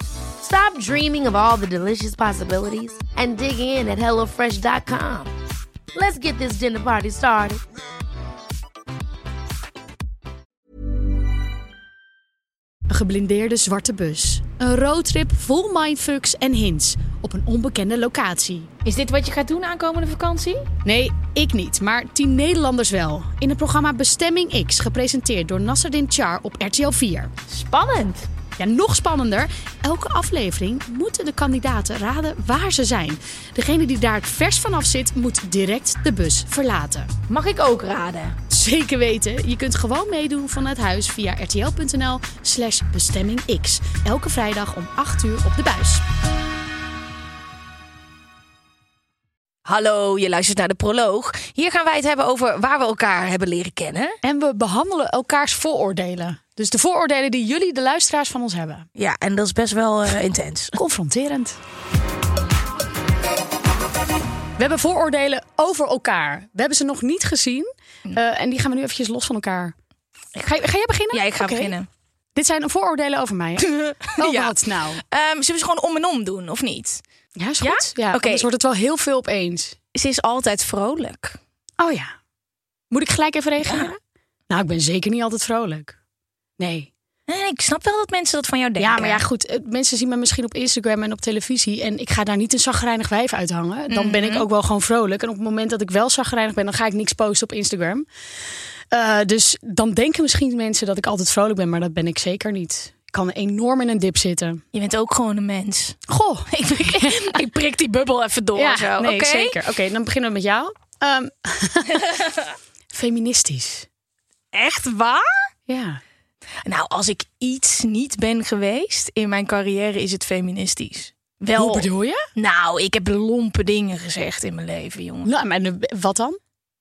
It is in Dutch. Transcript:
Stop dreaming of all the delicious possibilities and dig in at HelloFresh.com. Let's get this dinner party started. Een geblindeerde zwarte bus. Een roadtrip vol mindfucks en hints op een onbekende locatie. Is dit wat je gaat doen aankomende vakantie? Nee, ik niet, maar tien Nederlanders wel. In het programma Bestemming X, gepresenteerd door Nasserdin Char op RTL 4. Spannend. Ja, nog spannender. Elke aflevering moeten de kandidaten raden waar ze zijn. Degene die daar het vers vanaf zit, moet direct de bus verlaten. Mag ik ook raden? Zeker weten. Je kunt gewoon meedoen vanuit huis via rtl.nl slash bestemmingx. Elke vrijdag om 8 uur op de buis. Hallo, je luistert naar de proloog. Hier gaan wij het hebben over waar we elkaar hebben leren kennen. En we behandelen elkaars vooroordelen. Dus de vooroordelen die jullie, de luisteraars, van ons hebben. Ja, en dat is best wel eh, intens. Confronterend. We hebben vooroordelen over elkaar. We hebben ze nog niet gezien. Hmm. eh, en die gaan we nu eventjes los van elkaar. Ga, je- ga jij beginnen? Ja, ik ga Oké. beginnen. Dit zijn vooroordelen over mij. hè? Oh, Ja. wat nou? Ehm, zullen we ze gewoon om en om doen, of niet? Ja, is Ja? goed. Ja, Oké. anders wordt het wel heel veel opeens. Ze is altijd vrolijk. Oh ja. Moet ik gelijk even reageren? Nou, ik ben zeker niet altijd vrolijk. Nee. Nee, ik snap wel dat mensen dat van jou denken. Ja, maar ja, goed. eh, Mensen zien me misschien op Instagram en op televisie. En ik ga daar niet een zagrijnig wijf uithangen. Dan ben Mhm. ik ook wel gewoon vrolijk. En op het moment dat ik wel zagrijnig ben, dan ga ik niks posten op Instagram. Eh, dus dan denken misschien mensen dat ik altijd vrolijk ben. Maar dat ben ik zeker niet. Ik kan enorm in een dip zitten. Je bent ook gewoon een mens. Goh. Ik, ik prik die bubbel even door zo. nee, Oké? zeker. Oké, dan beginnen we met jou. Ehm, feministisch. Echt waar? Ja. Nou, als ik iets niet ben geweest in mijn carrière, is het feministisch. Wel, Hoe bedoel je? Nou, ik heb lompe dingen gezegd in mijn leven, jongen. Nou, maar nu- wat dan?